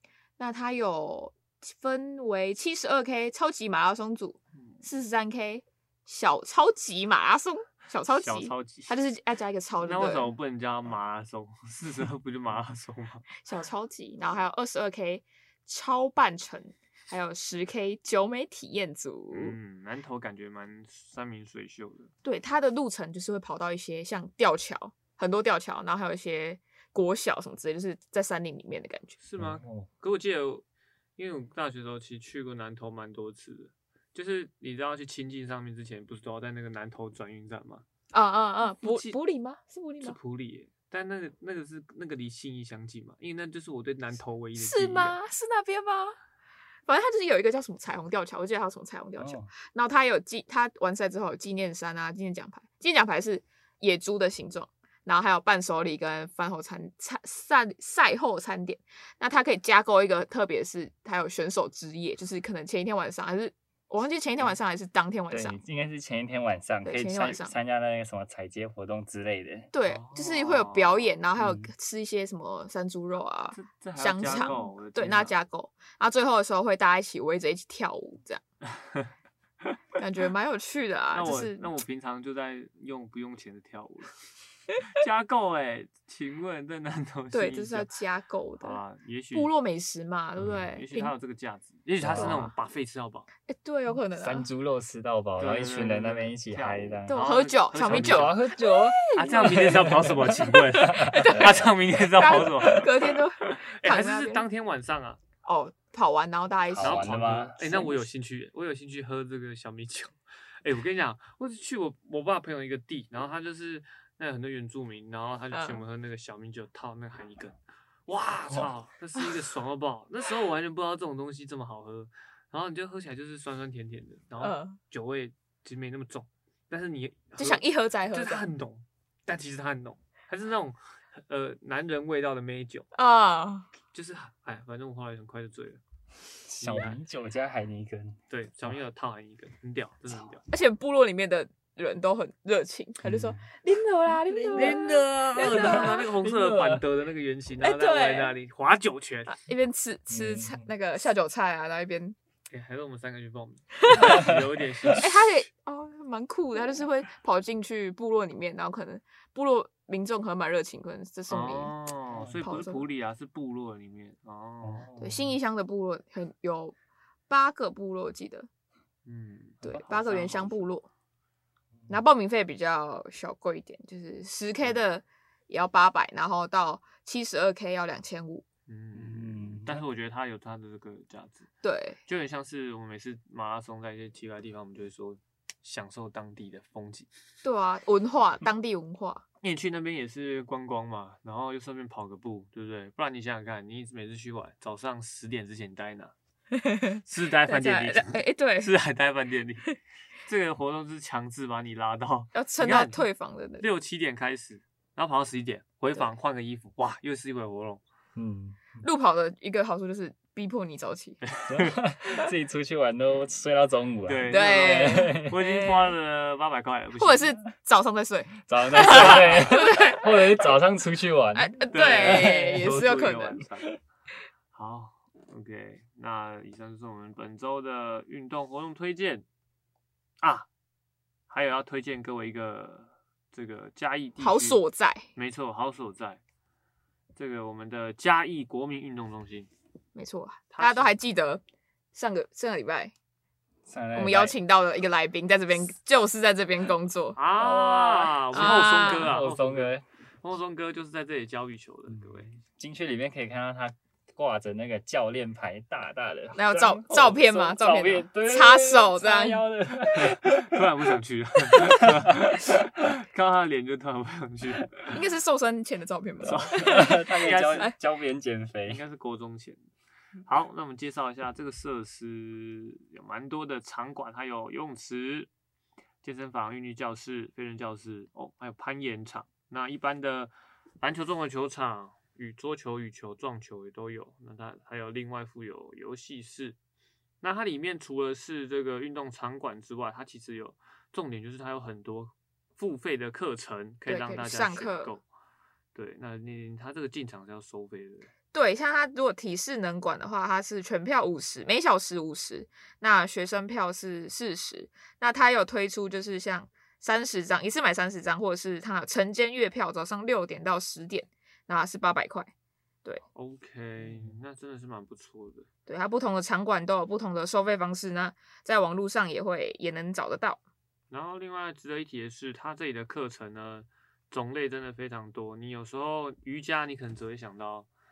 那它有分为七十二 K 超级马拉松组、嗯四十三 K 小超级马拉松、小 超级，小超级，它就是要加一个超就那为对什么了，不能叫它马拉松？ 四十二不就马拉松吗？小超级，然后还有二十二 K 超半程，还有十 K 九美体验组。嗯，南投感觉蛮山明水秀的。对，它的路程就是会跑到一些像吊桥，很多吊桥，然后还有一些国小什么之类，就是在山林里面的感觉。是吗？哦可我记得我，因为我大学时候其实去过南投蛮多次的，就是你知道去清境上面之前，不是都要在那个南投转运站吗？啊啊啊！附普近普里吗？是普里是吗？普里耶，但那个那个是那个离信义相近嘛，因为那就是我对南投唯一的记是忆啊？吗？是那边吗？反正它就是有一个叫什么彩虹吊桥，我记得它有什么彩虹吊桥。哦然后它有纪，它完赛之后有纪念衫啊、纪念奖牌，纪念奖牌是野猪的形状，然后还有伴手礼跟饭后餐餐赛赛后餐点。那它可以加购一个，特别是它有选手之夜，就是可能前一天晚上还是我忘记前一天晚上还是当天晚对上，，应该是前一天晚上对可以前一天参晚上参加那个什么采街活动之类的。对，就是会有表演，然后还有嗯吃一些什么山猪肉啊、这哦这还要香加肠购我的，对，天那哪加购，然后最后的时候会大家一起围着一起跳舞，这样 感觉蛮有趣的啊。那就我是那我平常就在用不用钱的跳 舞了，加购哎、请问在南投对，信这义是要乡加购的。啊，也许部落美食嘛，对不嗯对？也许平它有这个价值，也许它是那种对把费吃到饱，哎、对，有可能、啊。山猪肉吃到饱，对哦然后对一对群对人那对边一起跳嗨哦舞的。对然后喝那酒喝小米米酒酒啊，喝酒 啊，啊，这样明天是要跑什么？请问， 啊，这样明天是要跑什么？隔天就哎、躺还在那是是边当天晚上啊，哦，跑完然后大家一起好然后玩跑的步吗哎、那我有兴趣，我有兴趣喝这个小米酒。哎、我跟你讲，我只去我我爸朋友一个地，然后他就是那有很多原住民，然后他就嗯请我们喝那个小米酒，套那个含一根。哇操，那是一个爽到爆！那时候我完全不知道这种东西这么好喝，然后你就喝起来就是酸酸甜甜的，然后嗯酒味其实没那么重，但是你就喝想一喝再喝就是它的很浓，但其实它很浓，它是那种呃男人味道的美酒，啊，就是哎，反正我后来很快就醉了。小米酒加海尼根，对，小明有套含一个，很屌，真的很屌。而且部落里面的人都很热情， 他就说嗯拎了啦，拎了啦，的，真的然后拿那个红色的板德的那个圆形，然后在哎围对那里划九圈。啊一边吃吃菜嗯那个下酒菜啊，然后一边哎，还是我们三个去报名， 有点兴哎、趣。他也哦蛮酷的，他就是会跑进去部落里面，然后可能部落民众可能蛮热情，可能就送你。哦，所以不是普里啊，是部落里面哦。对，新义乡的部落很有八个部落，我记得嗯，对好八个像原乡好部落。那报名费比较小贵一点，就是十嗯 K 的也要八百，然后到七十二 K 要两千五。嗯，但是我觉得它有它的这个价值，对，就很像是我们每次马拉松在一些奇怪的地方，我们就会说享受当地的风景。对啊，文化，当地 文化，因为你去那边也是观光嘛，然后又顺便跑个步，对不对？不然你想想看，你每次去玩，早上十点之前你待哪？是待饭店大家里，哎、哎对，是还待饭店里。 这个活动是强制把你拉到 要撑你到看退房的那种。六七点开始，然后跑到十一点，回房换个衣服，哇，又是一回活动。嗯，路跑的一个好处就是逼迫你早起，嗯自己出去玩都睡到中午啊，对对，我已经花了八百块了，不行啊或者是早上再睡，早上再 睡，对， 或者是早上出去玩，哎、呃对对， 也是有可哦能。。 好，OK，那以上就是我们本周的运动活动推荐啊，还有要推荐各位一个这个嘉义地区好所在，没错，好所在，这个我们的嘉义国民运动中心，没错啊，他大家都是还记得上个上个礼拜上来我们邀请到了一个来宾，在这边就是在这边工作，啊，我们后松哥啊，后松，哥，嗯后松哥就是在这里教羽球的，各位，进去里面可以看到他挂着那个教练牌，大大的，那有照然后照片吗照照片片吗，对插手这插样 腰的，突然不想 去了， 看到他的脸就突然不想去了，应该是瘦身前的照片吧？他可以应教该教别人减肥应，该是国中前。嗯好，那我们介绍一下这个设施，有蛮多的场馆，它有游泳池、健身房、韵律教室、飞人教室，哦，还有攀岩场。那一般的篮球、综合球场、与桌球、羽球、撞球也都有。那它还有另外附有游戏室。那它里面除了是这个运动场馆之外，它其实有重点就是它有很多付费的课程可以对可让以大家上选课购。对，那你它这个进场是要收费的。 对，像他如果体适能馆的话，它是全票五十，每小时五十，那学生票是四十。那他有推出就是像三十张，一次买三十张，或者是他有晨间月票，早上六点到十点，那是八百块。 OK，那真的是蛮不错的。对，它不同的场馆都有不同的收费方式，那在网络上也会也能找得到。然后另外值得一提的是，它这里的课程呢种类真的非常多。你有时候瑜伽，你可能只会想到